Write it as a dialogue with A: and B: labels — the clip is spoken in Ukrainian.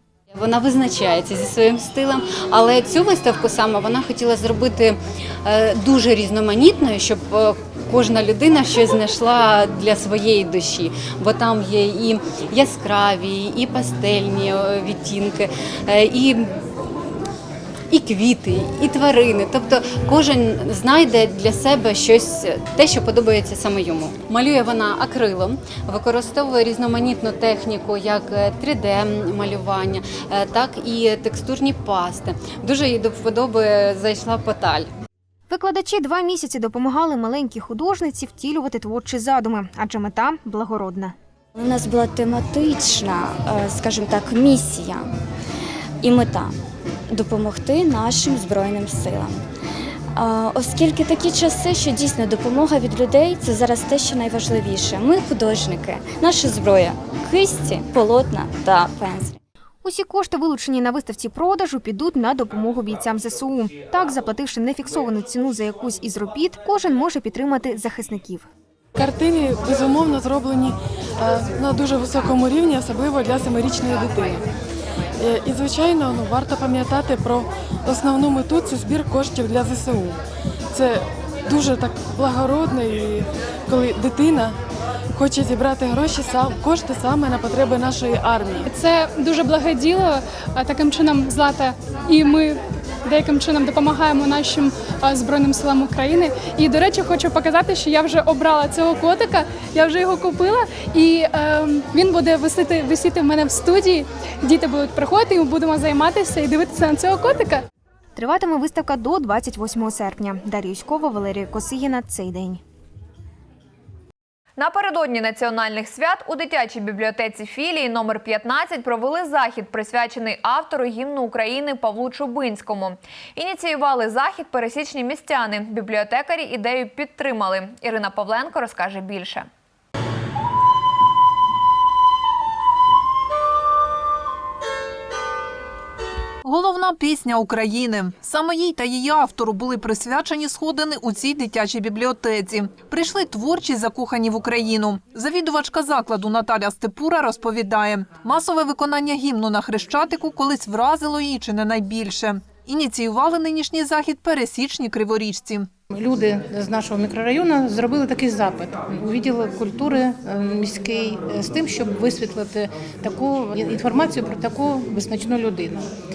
A: Вона визначається зі своїм стилем, але цю виставку саме вона хотіла зробити е, дуже різноманітною, щоб е, кожна людина щось знайшла для своєї душі. Бо там є і яскраві, і пастельні е, відтінки, е, і і квіти, і тварини. Тобто кожен знайде для себе щось, те, що подобається саме йому. Малює вона акрилом, використовує різноманітну техніку, як 3D-малювання, е, так і текстурні пасти. Дуже їй до вподоби зайшла поталь.
B: Викладачі два місяці допомагали маленькій художниці втілювати творчі задуми, адже мета благородна.
C: У нас була тематична, е, скажімо так, місія і мета допомогти нашим Збройним силам. Оскільки такі часи, що дійсно допомога від людей це зараз те, що найважливіше. Ми художники, наша зброя кисті, полотна та пензлі.
B: Усі кошти, вилучені на виставці продажу, підуть на допомогу бійцям ЗСУ. Так, заплативши нефіксовану ціну за якусь із робіт, кожен може підтримати захисників.
D: Картини безумовно зроблені е, на дуже високому рівні, особливо для семирічної дитини. Е, І, звичайно, ну, варто пам'ятати про основну мету це збір коштів для ЗСУ. Це дуже так благородно, і коли дитина хоче зібрати гроші сам кошти саме на потреби нашої армії.
E: Це дуже благе діло. Таким чином Злата і ми деяким чином допомагаємо нашим збройним силам України. І до речі, хочу показати, що я вже обрала цього котика. Я вже його купила, і е, він буде висіти, висіти в мене в студії. Діти будуть приходити, і ми будемо займатися і дивитися на цього котика.
B: Триватиме виставка до 28 серпня. Дар'я Юськова, Валерія Косигіна. Цей день.
F: Напередодні національних свят у дитячій бібліотеці філії номер 15 провели захід, присвячений автору гімну України Павлу Чубинському. Ініціювали захід пересічні містяни. Бібліотекарі ідею підтримали. Ірина Павленко розкаже більше.
G: Головна пісня України. Саме їй та її автору були присвячені сходини у цій дитячій бібліотеці. Прийшли творчі закохані в Україну. Завідувачка закладу Наталя Степура розповідає, масове виконання гімну на Хрещатику колись вразило її чи не найбільше. Ініціювали нинішній захід пересічні криворіжці.
H: Люди з нашого мікрорайону зробили такий запит у відділ культури е, міський е, з тим, щоб висвітлити таку інформацію про таку визначну людину.